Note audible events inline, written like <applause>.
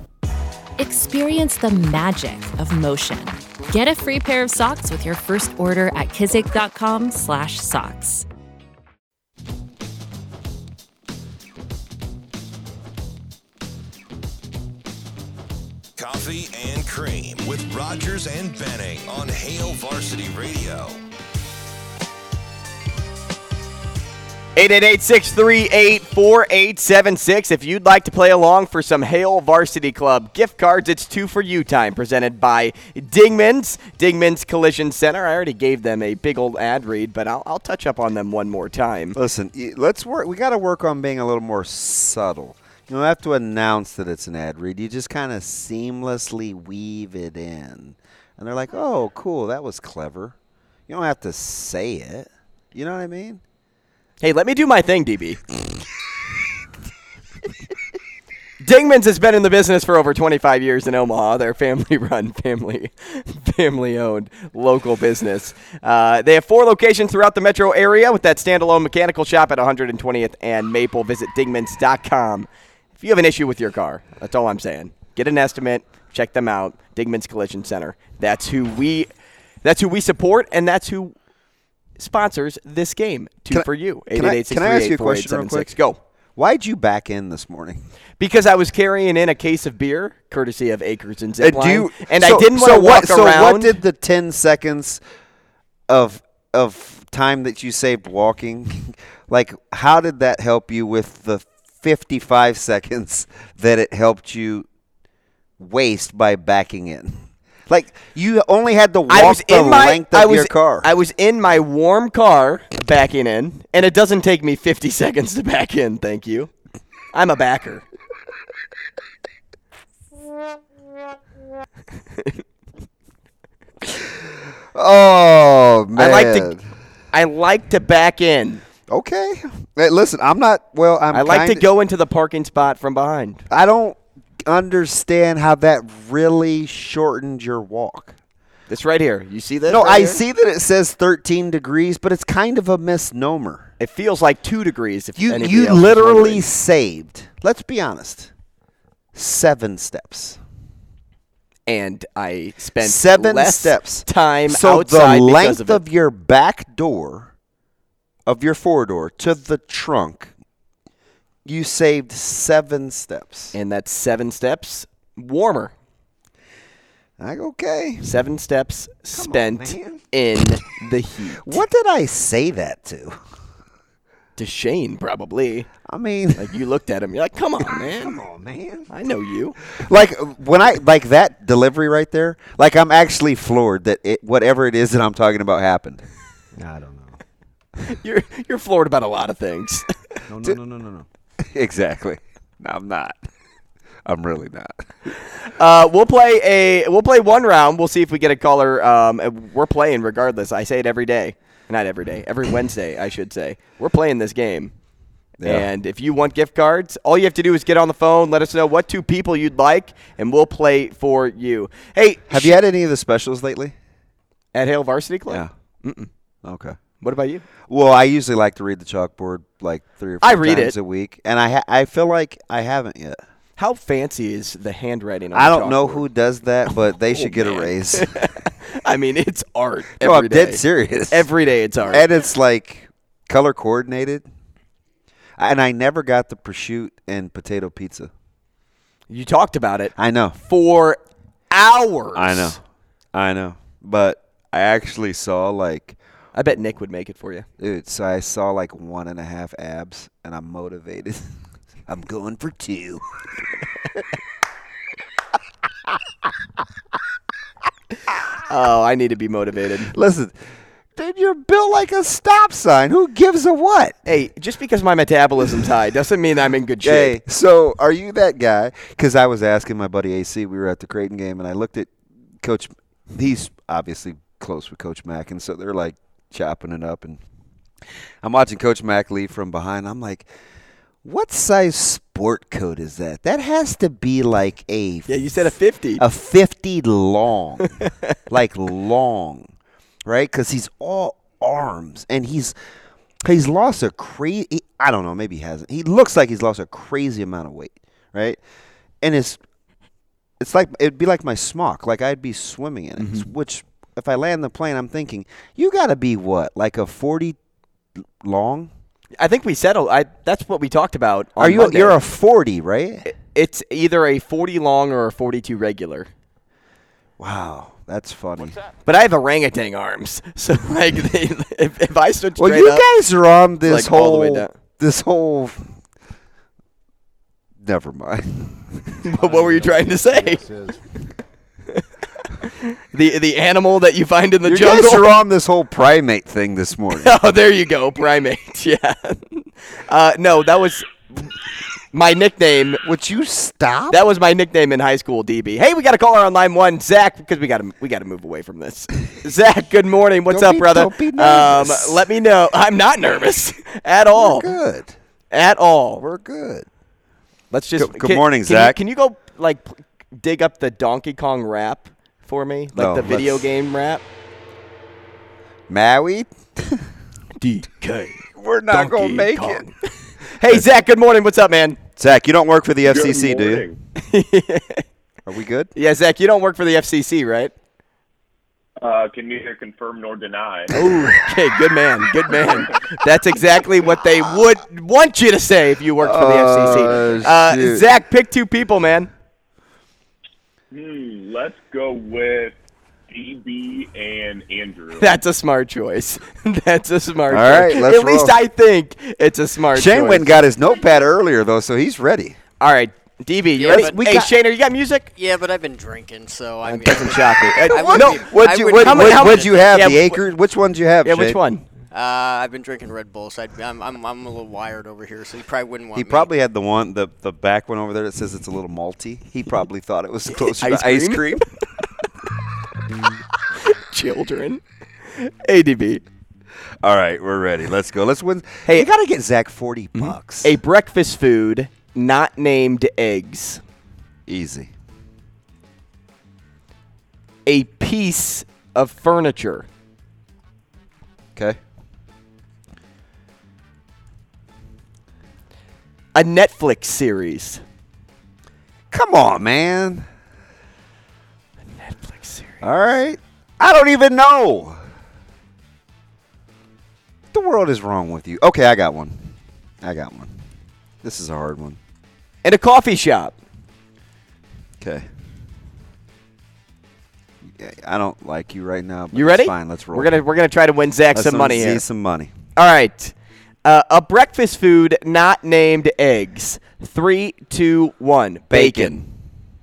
Experience the magic of motion. Get a free pair of socks with your first order at kizik.com/socks. Coffee and Cream with Rogers and Benning on Hale Varsity Radio. 888-638-4876. If you'd like to play along for some Hale Varsity Club gift cards, it's two for you time presented by Dingman's, Dingman's Collision Center. I already gave them a big old ad read, but I'll, I'll touch up on them one more time. Listen, y- let's work. We got to work on being a little more subtle. You don't have to announce that it's an ad read. You just kind of seamlessly weave it in, and they're like, "Oh, cool, that was clever." You don't have to say it. You know what I mean? Hey, let me do my thing, DB. Dingman's has been in the business for over 25 years in Omaha. They're family-run, family, <laughs> family-owned local business. Uh, they have four locations throughout the metro area with that standalone mechanical shop at 120th and Maple. Visit Dingman's.com if you have an issue with your car. That's all I'm saying. Get an estimate. Check them out. Dingman's Collision Center. That's who we. That's who we support, and that's who sponsors this game. Two Can I- for you. can I- 888-638-4876. can I ask you a question real quick? Go. Why'd you back in this morning? <laughs> Because I was carrying in a case of beer, courtesy of Acres and Zipline, and I Uh, so- didn't want so to walk what, so around. what did the ten seconds of of time that you saved walking, <laughs> like how did that help you with the fifty five <laughs> seconds that it helped you waste by backing in? <laughs> Like you only had to walk I was the in my length I of was, your car. I was in my warm car backing in, and it doesn't take me 50 <laughs> seconds to back in. Thank you. I'm a backer. oh man! I like to I like to back in. Okay, Hey, listen. I'm not. Well, I'm. I like to kinda- go into the parking spot from behind. I don't understand how that really shortened your walk. This right here. You see this? No, right I here? see that it says 13 degrees, but it's kind of a misnomer. It feels like two degrees. If You anybody you else was literally wondering. saved. Let's be honest. Seven steps. and I spent Seven less steps. time so outside the length because of, of, it. your back door of your four door to the trunk, you saved seven steps. and that's seven steps warmer. <laughs> Like, okay. Seven steps spent man. in <laughs> the heat. What did I say that to? to Shane? Probably. I mean, Like you looked at him, you're like, "Come on, man! on, man. I know you." like when I like that delivery right there, like I'm actually floored that it whatever it is that I'm talking about happened. <laughs> I don't know. You're you're floored about a lot of things. <laughs> No, no, no, no, no, no. exactly. No, I'm not. <laughs> I'm really not. Uh, we'll play a we'll play one round. We'll see if we get a caller. Um, uh, we're playing regardless. I say it every day, not every day, every Wednesday, I should say. We're playing this game. Yeah. And if you want gift cards, all you have to do is get on the phone, let us know what two people you'd like, and we'll play for you. Hey, Have you had any of the specials lately? at Hale Varsity Club? Mm-mm. Okay. What about you? Well, I usually like to read the chalkboard like three or four I read times it. a week, and I ha- I feel like I haven't yet. How fancy is the handwriting? On I the don't know chalkboard? who does that, but they should get man. a <laughs> raise. I mean, it's art. no, every I'm day. dead serious. Every day, it's art. and it's like color coordinated. And I never got the prosciutto and potato pizza. you talked about it I know. for hours. I know. But I actually saw like, I bet Nick would make it for you. dude. So I saw like one and a half abs, and I'm motivated. <laughs> I'm going for two. <laughs> Oh, I need to be motivated. Listen, dude, you're built like a stop sign. Who gives a what? Hey, just because my metabolism's high doesn't mean I'm in good shape. Hey, so are you that guy? Because I was asking my buddy AC. We were at the Creighton game, and I looked at Coach. He's obviously close with Coach Mack, and so they're like chopping it up. And I'm watching Coach Mack leave from behind. I'm like, what size sport coat is that? That has to be like a Yeah, you said a 50. a 50 <laughs> long, like long, right? Because he's all arms and he's He's lost a crazy. I don't know. Maybe he hasn't. He looks like he's lost a crazy amount of weight, right? And it's it's like it'd be like my smock. Like I'd be swimming in it. Which, if I land the plane, I'm thinking you got to be what like a forty long. I think we settled. I that's what we talked about. on Are you? Monday. You're a forty, right? It's either a 40 long or a 42 regular. Wow, that's funny. But I have orangutan arms, <laughs> so like they, if, if I stood Well, straight you up, guys are on this like, all the whole way down. this whole. Never mind. what were you trying to say? <laughs> the the animal that you find in the You guys jungle. are on this whole primate thing <laughs> this morning. oh, there you go, primate. <laughs> Yeah. Uh, no, that was my nickname. Would you stop? That was my nickname in high school, DB. Hey, we got a caller on line one, Zach, because we got to we got to move away from this. <laughs> Zach, good morning. What's Don't up, be- brother? don't be nervous. Um, let me know. I'm not nervous <laughs> at We're all. good. At all. We're good. Let's just. Good- good morning, can You, Zach. can you go like p- dig up the Donkey Kong rap for me, like No, the video let's- game rap? <laughs> Maui, DK. we're not gonna make it. <laughs> hey, Zach. Good morning. What's up, man? Zach, you don't work for the FCC, Good do you? morning. Are <laughs> we good? Yeah, Zach. You don't work for the FCC, right? Uh, can neither confirm nor deny. Ooh, okay, good man, good man. That's exactly what they would want you to say if you worked for the FCC. Oh, Uh, shoot. Zach, pick two people, man. Hmm, let's go with DB and <laughs> Andrew. That's a smart choice. <laughs> That's a smart. All choice. right, let's At least roll. I think it's a smart. Shane choice. went and got his notepad earlier though, so he's ready. All right, DB, you Yeah, ready? but we hey, got- Shane, are you got music? Yeah, but I've been drinking, so I mean, Doesn't shock me. Uh, <laughs> I would no, be- I What'd you, would what, be- how many- how would you have? yeah, the wh- acre? Which ones you have? yeah, which Shane? <laughs> one? Uh, I've been drinking Red Bull, so I'd, I'm, I'm I'm a little wired over here, so you probably wouldn't want He me. probably had the one, the, the back one over there that says it's a little malty. He probably thought it was <laughs> closer Ice to ice cream? cream. <laughs> Children. ADB. All right, we're ready. Let's go. Let's win. Hey- mm-hmm. Hey, you gotta get Zach 40 bucks. A breakfast food not named eggs. Easy. A piece of furniture. Okay. A Netflix series. Come on, man. Netflix series. All right. I don't even know. What the world is wrong with you. Okay, I got one. I got one. This is a hard one. And a coffee shop. Okay. I don't like you right now. But You it's ready? Fine. Let's roll. We're gonna we're gonna try to win Zach Let's some money see here. some money. All right. Uh, a breakfast food not named eggs. Three, two, one. Bacon.